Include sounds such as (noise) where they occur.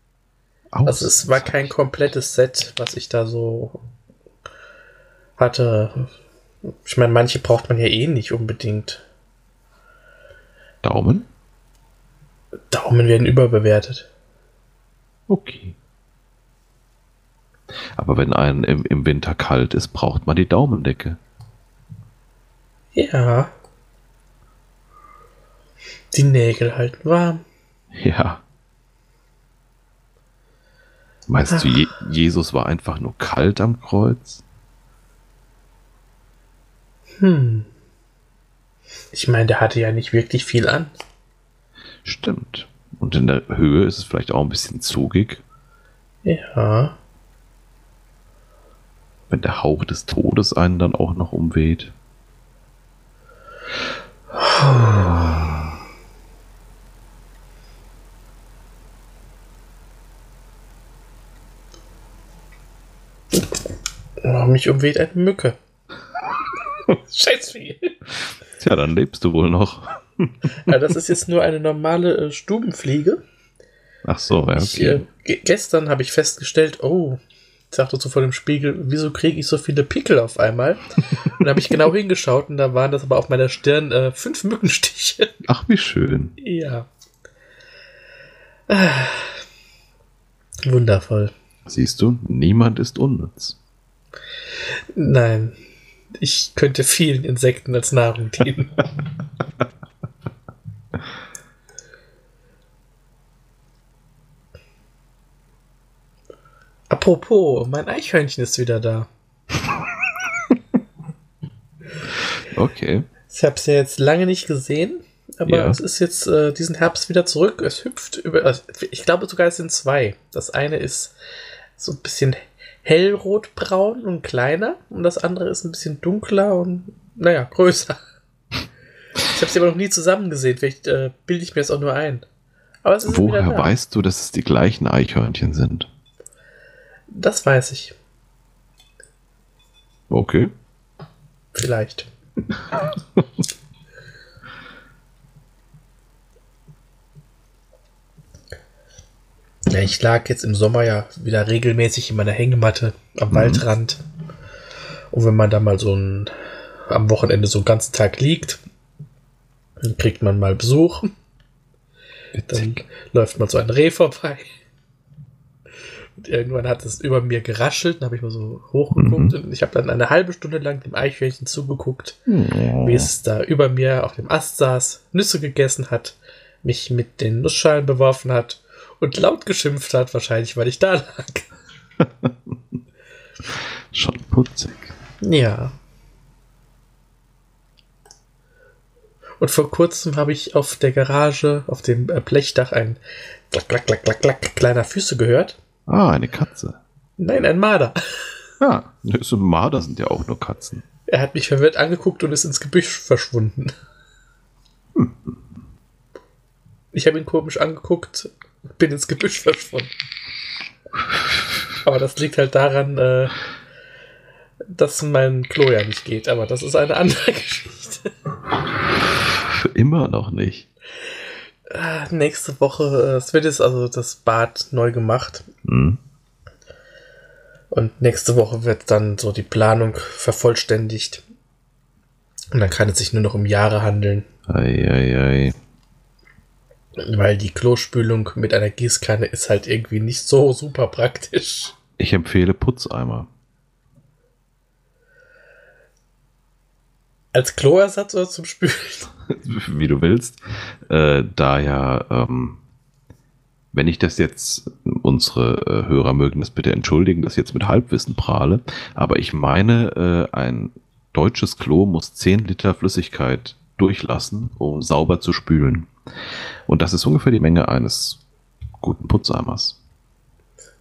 Also es war kein komplettes Set, was ich da so hatte. Ich meine, manche braucht man ja eh nicht unbedingt. Daumen? Daumen werden überbewertet. Okay. Aber wenn einem im, im Winter kalt ist, braucht man die Daumendecke. Ja. Die Nägel halten warm. Ja. Meinst du, Je Jesus war einfach nur kalt am Kreuz? Hm. Ich meine, der hatte ja nicht wirklich viel an. Stimmt. Und in der Höhe ist es vielleicht auch ein bisschen zugig. Ja. Wenn der Hauch des Todes einen dann auch noch umweht. Oh, mich umweht eine Mücke. (laughs) Scheißvieh. Tja, dann lebst du wohl noch. (laughs) ja, das ist jetzt nur eine normale äh, Stubenfliege. Ach so, ja. Okay. Ich, äh, gestern habe ich festgestellt, oh, sagte so vor dem Spiegel, wieso kriege ich so viele Pickel auf einmal? Und da habe ich genau (laughs) hingeschaut und da waren das aber auf meiner Stirn äh, fünf Mückenstiche. Ach, wie schön. Ja. Ah. Wundervoll. Siehst du, niemand ist unnütz. Nein, ich könnte vielen Insekten als Nahrung dienen. (laughs) Apropos, mein Eichhörnchen ist wieder da. okay. Ich habe es ja jetzt lange nicht gesehen, aber ja. es ist jetzt äh, diesen Herbst wieder zurück. Es hüpft über. Also ich glaube sogar, es sind zwei. Das eine ist so ein bisschen hellrotbraun und kleiner und das andere ist ein bisschen dunkler und naja, größer. Ich habe sie aber noch nie zusammen gesehen. Vielleicht äh, bilde ich mir das auch nur ein. Aber es ist Woher weißt du, dass es die gleichen Eichhörnchen sind? Das weiß ich. Okay. Vielleicht. (laughs) ja, ich lag jetzt im Sommer ja wieder regelmäßig in meiner Hängematte am mhm. Waldrand. Und wenn man da mal so ein, am Wochenende so einen ganzen Tag liegt, dann kriegt man mal Besuch. Dann läuft man so ein Reh vorbei. Und irgendwann hat es über mir geraschelt, dann habe ich mal so hochgeguckt mhm. und ich habe dann eine halbe Stunde lang dem Eichhörnchen zugeguckt, oh. wie es da über mir auf dem Ast saß, Nüsse gegessen hat, mich mit den Nussschalen beworfen hat und laut geschimpft hat, wahrscheinlich, weil ich da lag. (laughs) Schon putzig. Ja. Und vor kurzem habe ich auf der Garage, auf dem Blechdach ein klack, klack, klack, klack, klack kleiner Füße gehört. Ah, eine Katze. Nein, ein Marder. Ja, so Marder sind ja auch nur Katzen. Er hat mich verwirrt angeguckt und ist ins Gebüsch verschwunden. Hm. Ich habe ihn komisch angeguckt bin ins Gebüsch verschwunden. Aber das liegt halt daran, äh, dass mein Klo ja nicht geht. Aber das ist eine andere (laughs) Geschichte. Immer noch nicht. Äh, nächste Woche, äh, es wird jetzt also das Bad neu gemacht. Mhm. Und nächste Woche wird dann so die Planung vervollständigt. Und dann kann es sich nur noch um Jahre handeln. Eieiei. Weil die Klospülung mit einer Gießkanne ist halt irgendwie nicht so super praktisch. Ich empfehle Putzeimer. Als Kloersatz oder zum Spülen? (laughs) (laughs) Wie du willst. Äh, da ja, ähm, wenn ich das jetzt, unsere äh, Hörer mögen das bitte entschuldigen, dass ich jetzt mit Halbwissen prahle, aber ich meine, äh, ein deutsches Klo muss 10 Liter Flüssigkeit durchlassen, um sauber zu spülen. Und das ist ungefähr die Menge eines guten Putzeimers.